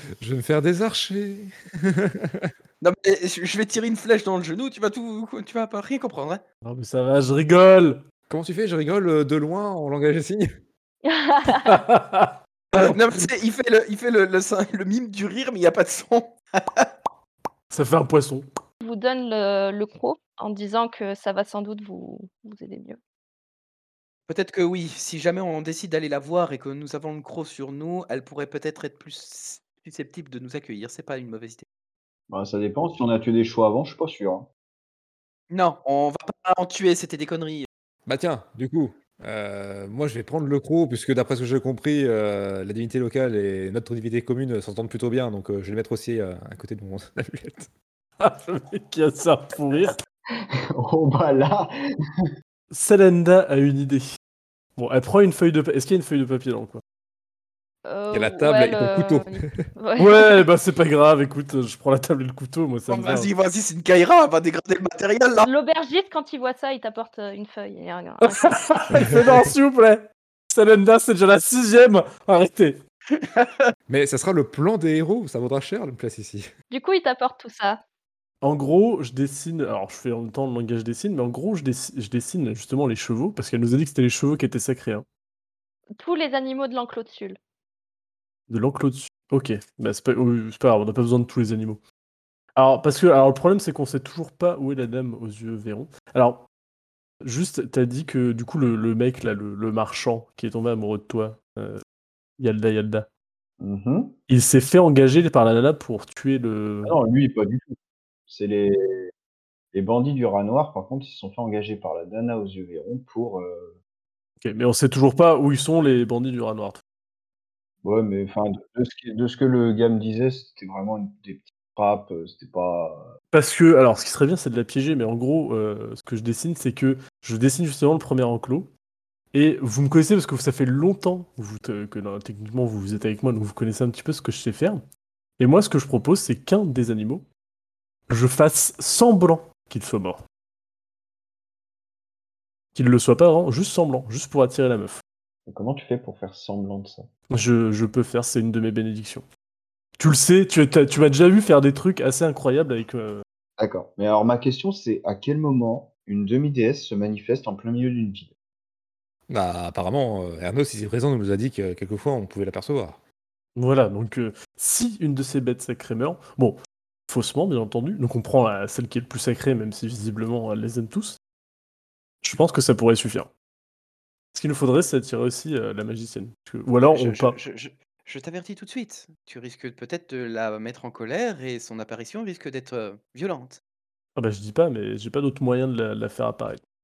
Je vais me faire désarcher. Non, mais je je vais tirer une flèche dans le genou, tu vas tout, tu vas pas rien comprendre. hein. Non mais ça va, Ah, je rigole Comment tu fais Je rigole euh, de loin en langage des signes. Euh, non, mais c'est- il fait le, il fait le, le, syn- le mime du rire, mais il y a pas de son. Ça fait un poisson. Je vous donne le, le croc en disant que ça va sans doute vous, vous aider mieux. Peut-être que oui, si jamais on décide d'aller la voir et que nous avons le croc sur nous, elle pourrait peut-être être plus susceptible de nous accueillir. C'est pas une mauvaise idée. Bah, ça dépend. Si on a tué des chevaux avant, je suis pas sûr. hein. Non, on va pas en tuer, c'était des conneries. Bah tiens, du coup, euh, moi je vais prendre le croc, puisque d'après ce que j'ai compris, euh, la divinité locale et notre divinité commune euh, s'entendent plutôt bien, donc euh, je vais le mettre aussi euh, à côté de mon amulette. Ah, le mec qui a ça pour rire. Oh bah là Salenda a une idée. Bon, elle prend une feuille de papier. Est-ce qu'il y a une feuille de papier dans le coin Euh, Il y a la table ouais, et ton couteau. le- ouais. Ouais, bah c'est pas grave, écoute, je prends la table et le couteau, moi ça me va. vas-y, vas-y, c'est une Kaira, elle va dégrader le matériel là. L'aubergiste, quand il voit ça, il t'apporte euh, une feuille. et un- un- Elle fait non, s'il vous plaît Salenda, c'est déjà la sixième Arrêtez Mais ça sera le plan des héros, ça vaudra cher une place ici. Du coup, il t'apporte tout ça. En gros, je dessine. Alors, je fais en même temps le langage dessine, mais en gros, je, dessi- je dessine justement les chevaux, parce qu'elle nous a dit que c'était les chevaux qui étaient sacrés. hein. Tous les animaux de l'enclos de Sul. De l'enclos dessus. Ok, bah c'est pas... oui, c'est pas grave, on n'a pas besoin de tous les animaux. Alors, parce que alors, le problème, c'est qu'on sait toujours pas où est la dame aux yeux verrons. Alors, juste, t'as dit que du coup, le, le mec, là, le, le marchand qui est tombé amoureux de toi, euh, Yalda Yalda. Mhm. Il s'est fait engager par la nana pour tuer le. Ah Non, lui, pas du tout. C'est les... les bandits du rat noir, par contre, ils se sont fait engager par la nana aux yeux verrons pour. euh, Ok, mais on sait toujours pas où ils sont les bandits du rat noir. Ouais, mais enfin, de, de ce qui- de ce que le gars me disait, c'était vraiment une- des petites frappes, euh, c'était pas. Parce que, alors, ce qui serait bien, c'est de la piéger, mais en gros, euh, ce que je dessine, c'est que je dessine justement le premier enclos. Et vous me connaissez parce que ça fait longtemps que vous- que euh, techniquement vous, vous êtes avec moi, donc vous connaissez un petit peu ce que je sais faire. Et moi, ce que je propose, c'est qu'un des animaux, je fasse semblant qu'il soit mort. Qu'il ne le soit pas vraiment, juste semblant, juste pour attirer la meuf. euh, Comment tu fais pour faire semblant de ça Je, je peux faire, c'est une de mes bénédictions. Tu le sais, tu, t'as- tu m'as déjà vu faire des trucs assez incroyables avec. euh, D'accord. Mais alors, ma question, c'est à quel moment une demi-déesse se manifeste en plein milieu d'une ville Bah, apparemment, euh, Ernos, ici présent, nous a dit que quelquefois on pouvait l'apercevoir. Voilà, donc euh, si une de ces bêtes sacrées meurt, bon, faussement bien entendu, donc on prend la- celle qui est le plus sacrée, même si visiblement elle les aime tous, je pense que ça pourrait suffire. Ce qu'il nous faudrait, c'est attirer aussi euh, la magicienne. Parce que- Ou alors Je, on je- part. je- je- je t'avertis tout de suite. Tu risques peut-être de la mettre en colère et son apparition risque d'être euh, violente. Ah bah je dis pas, mais j'ai pas d'autre moyen de la, de la faire apparaître.